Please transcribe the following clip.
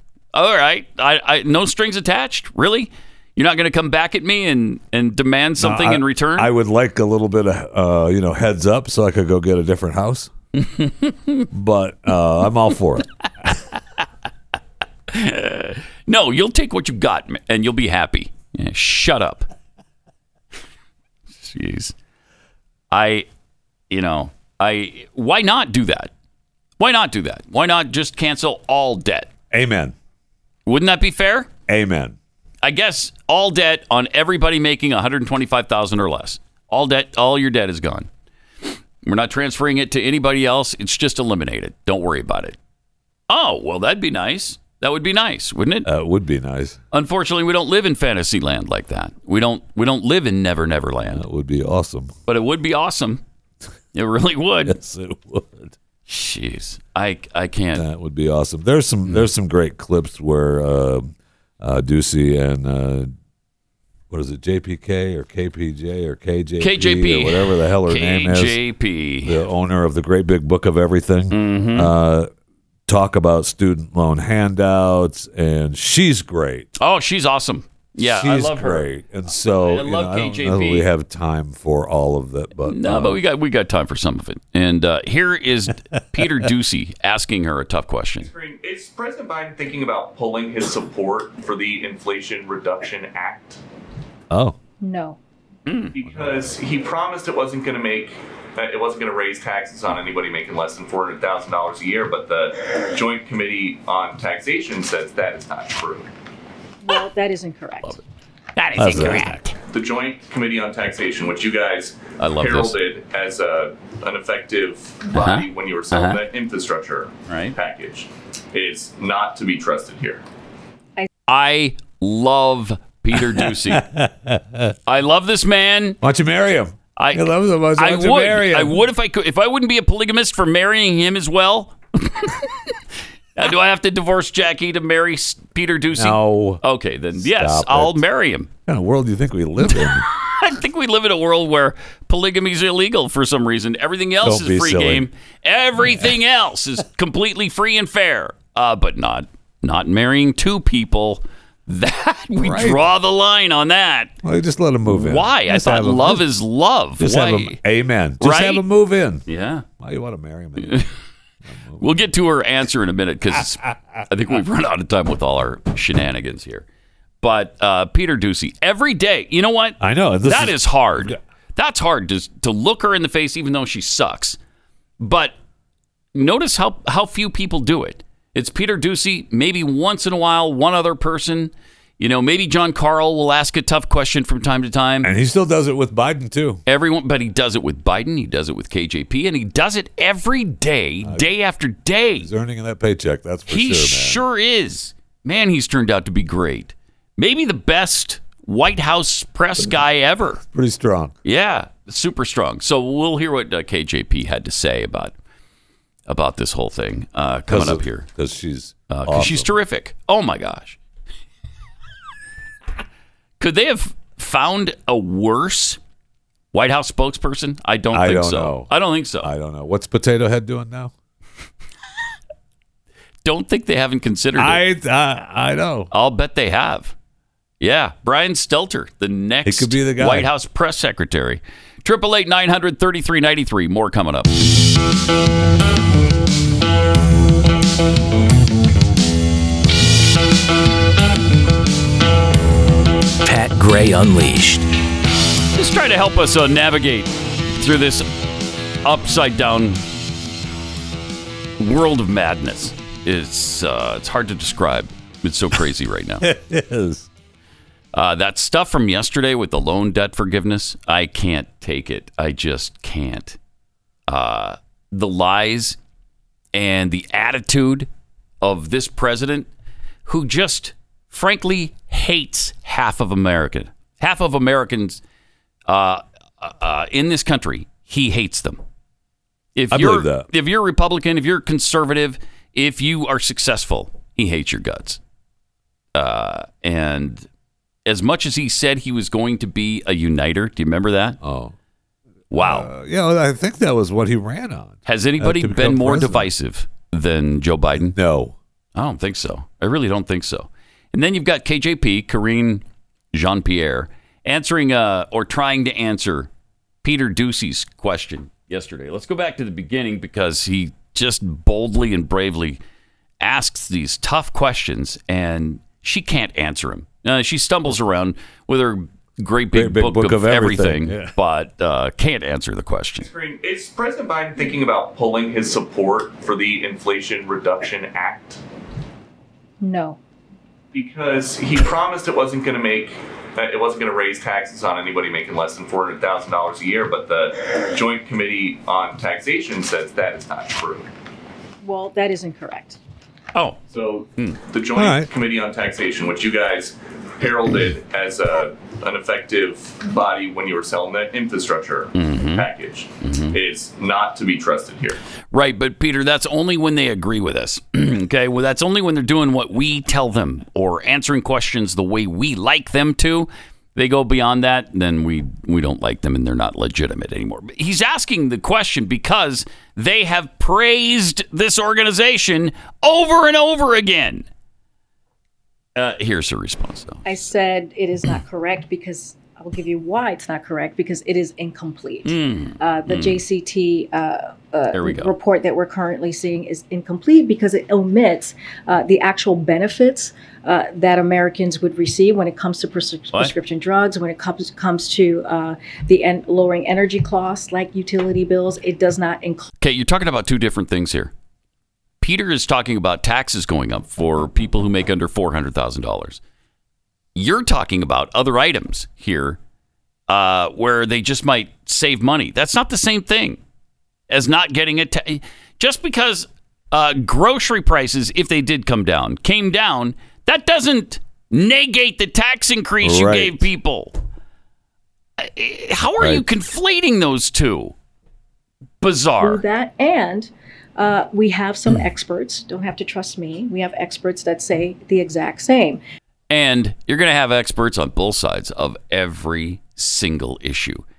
all right. I, I no strings attached. Really, you're not going to come back at me and and demand No, something I- in return. I would like a little bit of uh, you know heads up so I could go get a different house. but uh, I'm all for it. No, you'll take what you got ma- and you'll be happy. Yeah, shut up. Jeez. I, you know, I, why not do that? Why not do that? Why not just cancel all debt? Amen. Wouldn't that be fair? Amen. I guess all debt on everybody making 125,000 or less. All debt, all your debt is gone. We're not transferring it to anybody else. It's just eliminated. Don't worry about it. Oh, well, that'd be nice. That would be nice, wouldn't it? Uh, it would be nice. Unfortunately, we don't live in fantasy land like that. We don't we don't live in Never Never Land. That would be awesome. But it would be awesome. It really would. Yes, it would. Jeez, I I can't. That would be awesome. There's some there's some great clips where uh, uh, Ducey and uh, what is it, JPK or KPJ or KJP KJP or whatever the hell her name is, KJP. the owner of the Great Big Book of Everything, Mm-hmm. uh, talk about student loan handouts, and she's great. Oh, she's awesome. Yeah, she's I love her. great. And so I you love know, I don't know that KJP. we have time for all of that, but No, uh, but we got we got time for some of it. And uh, here is Peter Ducey asking her a tough question. Green, Is President Biden thinking about pulling his support for the Inflation Reduction Act? oh, No. Hmm. Because he promised it wasn't going to make, uh, it wasn't going to raise taxes on anybody making less than four hundred thousand dollars a year. But the Joint Committee on Taxation says that is not true. Well, that is incorrect. That That's is right. incorrect. The Joint Committee on Taxation, which you guys I love this. heralded as a, an effective body when you were selling Uh-huh. that infrastructure Right. package, is not to be trusted here. I love Peter Ducey. I love this man. why don't you marry him? I, You love him so much. Why I don't would. you marry him? I would if I could. If I wouldn't be a polygamist for marrying him as well. Now, do I have to divorce Jackie to marry S- Peter Ducey? No. Okay, then yes, Stop I'll it. marry him. What kind of world do you think we live in? I think we live in a world where polygamy is illegal for some reason. Everything else Don't is be free silly. game. Everything else is completely free and fair. Uh, but not not marrying two people. That we Right. draw the line on that. Well, just let him move in. Why? Just I thought have him- love just- is love. Just Why? have him. Amen. Just have Right? him move in. Yeah. Why you want to marry him? We'll get to her answer in a minute because I think we've run out of time with all our shenanigans here. But uh, Peter Ducey, every day, you know what? I know, this That is, is- hard. That's hard to, to look her in the face, even though she sucks. But notice how, how few people do it. It's Peter Ducey, maybe once in a while, one other person. You know, maybe John Carl will ask a tough question from time to time. and he still does it with Biden too. Everyone, but he does it with Biden, he does it with KJP, and he does it every day, day after day. Uh, He's earning that paycheck. That's for He sure, sure, is. Man, he's turned out to be great. Maybe the best White House press guy ever. man. Pretty strong. Yeah, super strong. So we'll hear what uh, KJP had to say about about this whole thing uh, coming up here. because she's Uh, 'cause awesome. She's terrific. Oh my gosh. Could they have found a worse White House spokesperson? I don't I think don't so. know. I don't think so. I don't know what's Potato Head doing now. don't think they haven't considered it. I I, I know. I'll bet they have. Yeah, Brian Stelter, the next could be the guy. White House press secretary. Triple eight nine hundred thirty three ninety three. More coming up. Pat Gray Unleashed. Just try to help us uh, navigate through this upside down world of madness. It's uh, it's hard to describe. It's so crazy right now. it is. Uh, that stuff from yesterday with the loan debt forgiveness, I can't take it. I just can't. Uh, the lies and the attitude of this president, who just frankly hates half of America, half of Americans uh, uh, uh, in this country, he hates them. If I you're believe that. if you're Republican, if you're conservative, if you are successful, he hates your guts. Uh, and as much as he said he was going to be a uniter, do you remember that? Oh, Uh, wow! Yeah, I think that was what he ran on. Has anybody to been become more president. divisive than Joe Biden? No. I don't think so. I really don't think so. And then you've got KJP, Karine Jean Pierre, answering uh, or trying to answer Peter Ducey's question yesterday. Let's go back to the beginning because he just boldly and bravely asks these tough questions and she can't answer him. Uh, she stumbles around with her great big, Great big book, book of of, everything, everything, yeah. but uh, can't answer the question. Green, Is President Biden thinking about pulling his support for the Inflation Reduction Act? No. Because he promised it wasn't going to make, that it wasn't going to raise taxes on anybody making less than $400,000 a year, but the Joint Committee on Taxation says that is not true. Well, that is incorrect. Oh. So the Joint All right. Committee on Taxation, which you guys heralded as a, an effective body when you were selling that infrastructure package, is not to be trusted here. Right, but Peter, that's only when they agree with us. okay, well, that's only when they're doing what we tell them or answering questions the way we like them to. They go beyond that, then we we don't like them, and they're not legitimate anymore. But he's asking the question because they have praised this organization over and over again. Uh, here's her response, though. I said it is not correct because I will give you why it's not correct because it is incomplete. Mm. Uh, the Mm. JCT uh, There we go. uh, report that we're currently seeing is incomplete because it omits uh, the actual benefits uh, that Americans would receive when it comes to pres- What? prescription drugs, when it comes comes to uh, the en- lowering energy costs like utility bills. It does not include. Okay, you're talking about two different things here. Peter is talking about taxes going up for people who make under four hundred thousand dollars. You're talking about other items here, uh, where they just might save money. That's not the same thing as not getting it. Ta- just because uh, grocery prices, if they did come down, came down, that doesn't negate the tax increase you Right. gave people. Uh, How are you conflating those two? Bizarre. do that. And uh, we have some experts, don't have to trust me, we have experts that say the exact same. And you're going to have experts on both sides of every single issue.